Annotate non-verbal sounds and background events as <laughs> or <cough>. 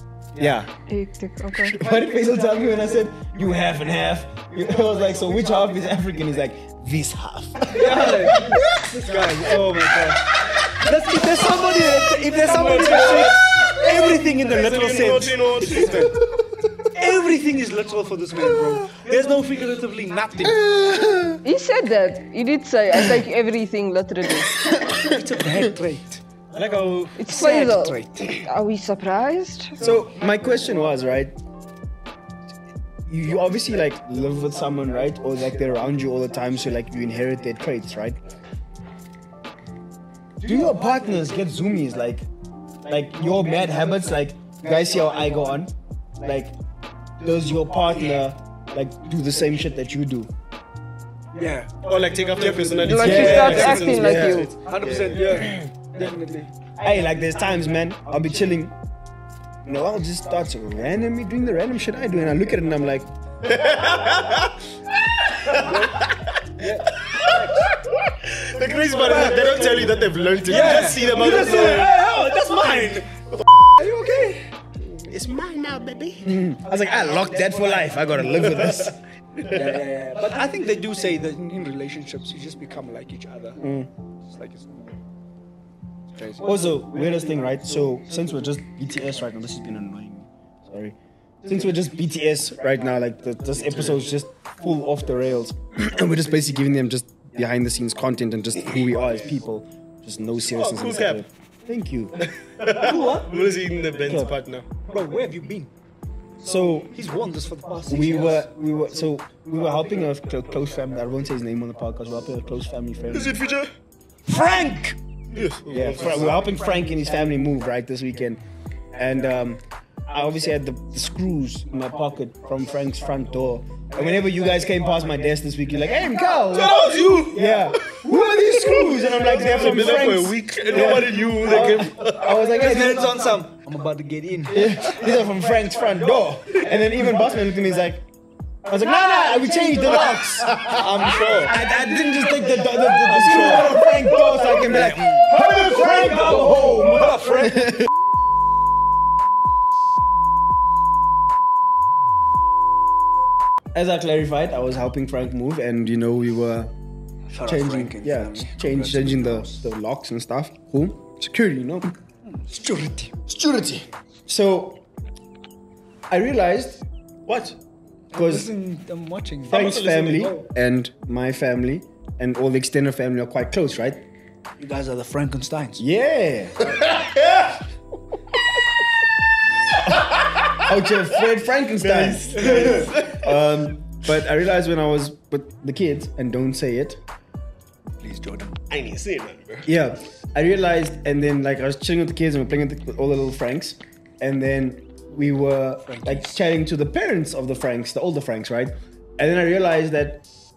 Yeah. <laughs> Hectic, okay. Why did Faisal tell me when I said you half and half? <laughs> I was like, so which half is African? He's like, this half. <laughs> this guy. Oh my god. Let's, if there's somebody, if there's somebody <laughs> that takes everything in the literal sense, You know, you know, everything is literal for this man, bro. There's no figuratively nothing. He said that. He did say, I take everything literally. It's a bad trait. I like how It's Sad Faisal. trait. Are we surprised? So my question was, right? You, you obviously like live with someone, right? Or like they're around you all the time, so like you inherit their traits, right? Do your partners get zoomies like like your mad habits like you guys see how I go on? Like does your partner like do the same shit that you do? Yeah. Or Oh, like take after your personality. Like she Yeah, starts yeah, acting like you. 100%. Yeah. Definitely. Hey, like there's times, man, I'll be chilling. You know, I'll just start randomly doing the random shit I do, and I look at it and I'm like, The crazy part is that they don't tell you that they've learned it. You just see them out You of just see them. nowhere. Hey, hell, that's mine. Are you okay? It's mine now, baby. I was like, I locked that for life. I gotta live with this. yeah, yeah, yeah. But I think they do say that in, in relationships you just become like each other. It's like it's normal. It's crazy. Also, weirdest thing, right? So since we're just BTS right now, this has been annoying me. Sorry. Since we're just BTS right now, like the, this episode's just full off the rails, <clears throat> and we're just basically giving them just behind the scenes content and just who we are as people, just no seriousness. cool inside cap. it. Thank you. Who is eating the Ben's part now? Bro, where have you been? So He's won this for the past six we years. were we were so we were helping a cl- close family. I won't say his name on the podcast. We're helping a close family friend. Is it future? Frank. Yes. Yeah, Fra- we're helping Frank and his family move right this weekend, and um, I obviously had the, the screws in my pocket from Frank's front door. And whenever you guys came past my desk this week, you're like, "Hey, Mkau, That was you. yeah, who are these screws?" And I'm like, "They're from Been there for a Frank's." week. and Nobody knew who they came. from. I was like, hey, His these, hands on some. I'm about to get in. <laughs> these are from Frank's front door." And then even Bossman looked at me, he's like. I was like, nah, nah, we changed the locks. <laughs> I'm sure. I, I didn't just take the, the, the, the, the screw out of Frank's door so I can be like, hurry, Frank, go home. As I clarified, I was helping Frank move, and you know we were changing, yeah, change, changing the, the locks and stuff. Who? Security, you know. Security. Security. So I realized What? because Listen, I'm Oh. watching. Frank's family and my family and all the extended family are quite close, right? You guys are the Frankensteins. <laughs> Yeah. oh, Jeff, Fred Frankenstein. <laughs> um, but I realized when I was with the kids, and don't say it. Please, Jordan. I ain't even seen that, bro. Yeah, I realized, and then like I was chilling with the kids and we're playing with, the, with all the little Franks, and then we were like chatting to the parents of the Franks, the older Franks, right? And then I realized that